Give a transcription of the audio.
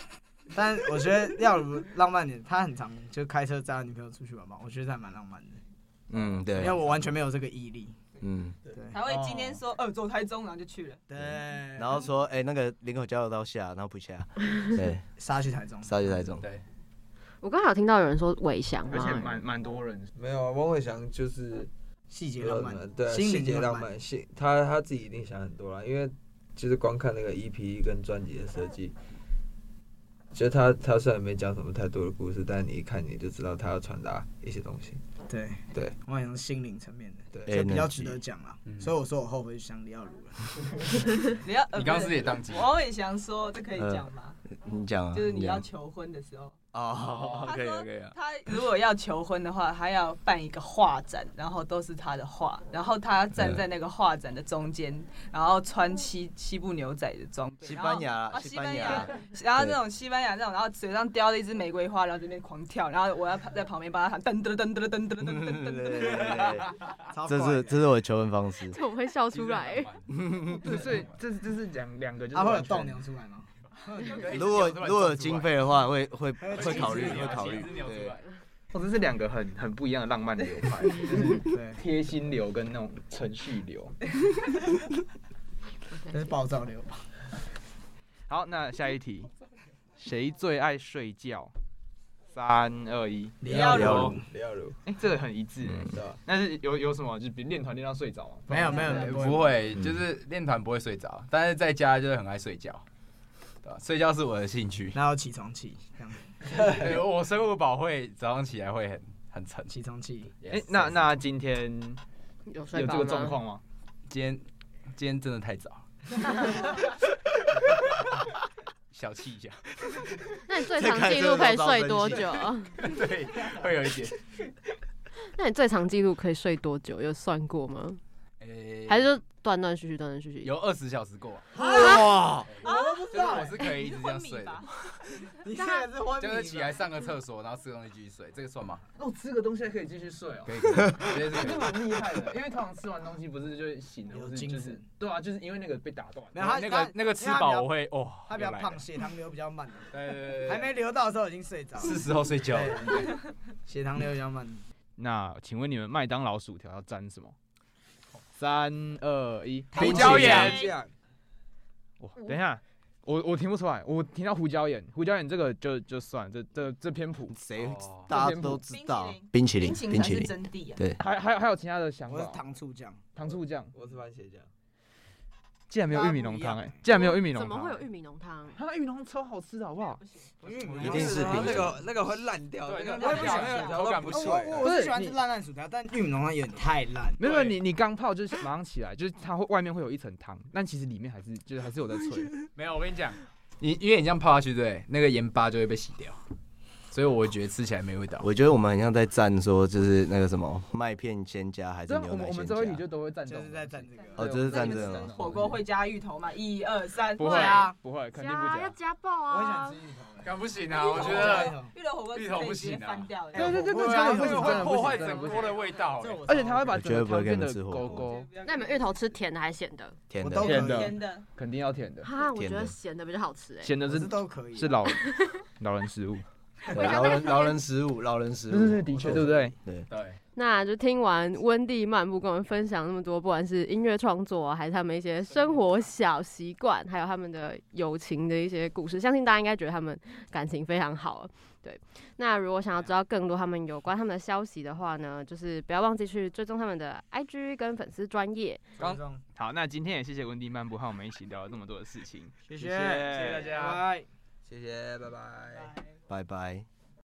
但我觉得要如浪漫点，他很常就开车载他女朋友出去玩嘛，我觉得这还蛮浪漫的，嗯，因对为，我完全没有这个毅力。嗯，对还会今天说，呃，走台中，然后就去了。对，然后说，哎、那个林口交流道下，然后 不下，对，杀去台中，杀去台中，对，我刚才有听到有人说伟翔啊而且吗？蛮蛮多人。没有啊，汪伟翔就是细节没有浪什么漫，对，心细灵节浪漫，漫，心他他自己一定想很多啦，因为就是光看那个 EP 跟专辑的设计，就他他虽然没讲什么太多的故事，但你一看你就知道他要传达一些东西。对对，我想心灵层面的，对，就比较值 Energy 得讲啦。哦嗯所以我说我后悔去想李耀如了，你要，呃你刚刚不是不是也宕机？王伟翔说，这可以讲吗？嗯你讲啊，就是你要讲求婚的时候， 哦，他可以说可以啊，他如果要求婚的话，他要办一个画展，然后都是他的画，然后他站在那个画展的中间，然后穿西西部牛仔的装备，西然后班牙啊，啊西西班班牙牙，然后那种西班牙那种，然后嘴上叼了一支玫瑰花，然后这边狂跳，然后我要在旁边帮他喊噔噔噔噔噔噔噔噔噔对噔对噔。对对对超这怪是的这是我的求婚方式。这我会笑出 来。对，哦所以这是这是两两个，就啊，是会有完全斗牛出来吗？如果如果有经费的话，会会会考虑，会考虑。对，哦，这是两个很很不一样的浪漫的流派，就是 对，贴心流跟那种程序流。这是暴躁流吧？好，那下一题，谁最爱睡觉？三二一，李耀儒，李耀儒， 嗯哎、这个很一致、对啊吧？但是有有什么就是比练团练到睡着吗？没有没有，对没有不，会，嗯就是练团不会睡着，但是在家就是很爱睡觉，对吧？睡觉是我的兴 趣。那有起床气，这样哎 我生物保会早上起来会很很沉。起床气，哎、那那今天有有睡这饱个吗？状况吗？今天今天真的太 早，小气一下，那你最长记录可以睡多久？啊 对，会有一点。那你最长记录可以睡多久？有算过吗？诶还是就断断续续，断断续续？有二十小时过？哇，就是我是可以一直这样昏迷睡的吧，你现在是昏迷就是起吧来上个厕所，然后吃个东西继续睡，这个算吗？那我哦吃个东西还可以继续睡哦可以， 可以可以我觉得是这可以个蛮厉害的，因为通常吃完东西不是就醒了，有或是精就神是对啊，就是因为那个被打断。没有他哎那他个那个吃饱我会哦，他比较又来了胖，，血糖流比较慢，对对 对对，还没流到的时候已经睡着了，是时候睡觉了。对，血糖流比较慢，那请问你们麦当劳薯条要沾什么？三二一，胡椒盐酱，哇，等一下，我我听不出来，我听到胡椒盐，胡椒盐这个就就算了，这这这偏谱。谁哦大家都知道冰冰淇淋，冰冰淇淇淋才是淋，真谛啊！对，还还有还有其他的想我是法？糖醋酱，糖醋酱，我是番茄酱，竟然没有玉米浓汤哎，竟然没有玉米浓汤，怎么会有玉？米浓汤？啊，玉米浓汤超好吃的，好不好？一定是然冰后那淇个那个会烂掉，对那那个个会烂那个掉口感不欸脆爽啊我我是喜欢吃烂烂薯条，但玉米浓汤有点太烂，嗯没有没有，对你你刚泡就是马上起来，就是它会外面会有一层汤，但其实里面还是就是还是有在 脆。 没有，我跟你讲，你因为你这样泡下去，对，那个盐巴就会被洗掉，所以我觉得吃起来没味道。我觉得我们很像在站说，就是那个什么麦片先加还对是啊，牛我们奶我先们最加后一题就都会战斗，就是在蘸这个。哦，对这是我战们争战哦斗。火锅会加芋头吗？一二三，不会啊！，不会，肯定不加要加。加爆我想啊吃！芋头，敢不行啊！我觉芋芋得头头火锅芋头不直接行啊翻掉的，对对对对，不会真啊的不这行，真的个会不破行，坏真的不整行。锅的味道欸这我而且它会把我整绝对个不会汤变跟你得们吃火勾锅勾，那你们芋头吃甜的还是咸的？甜我都的，甜可以的甜的，肯定要甜的，哈，我觉甜的得咸的比较好吃哎。咸的我是是都可以，啊是 老老人食物，对老人老人食物，老人食对对对，物，的确对不对？对，对，那就听完温蒂漫步跟我们分享那么多，不管是音乐创作、啊，还是他们一些生活小习惯，还有他们的友情的一些故事，相信大家应该觉得他们感情非常好。对，那如果想要知道更多他们有关他们的消息的话呢，就是不要忘记去追踪他们的 IG 跟粉丝专业。观众，好，那今天也谢谢温蒂漫步和我们一起聊了这么多的事情，谢谢谢谢大家。拜。谢谢，拜拜。拜拜。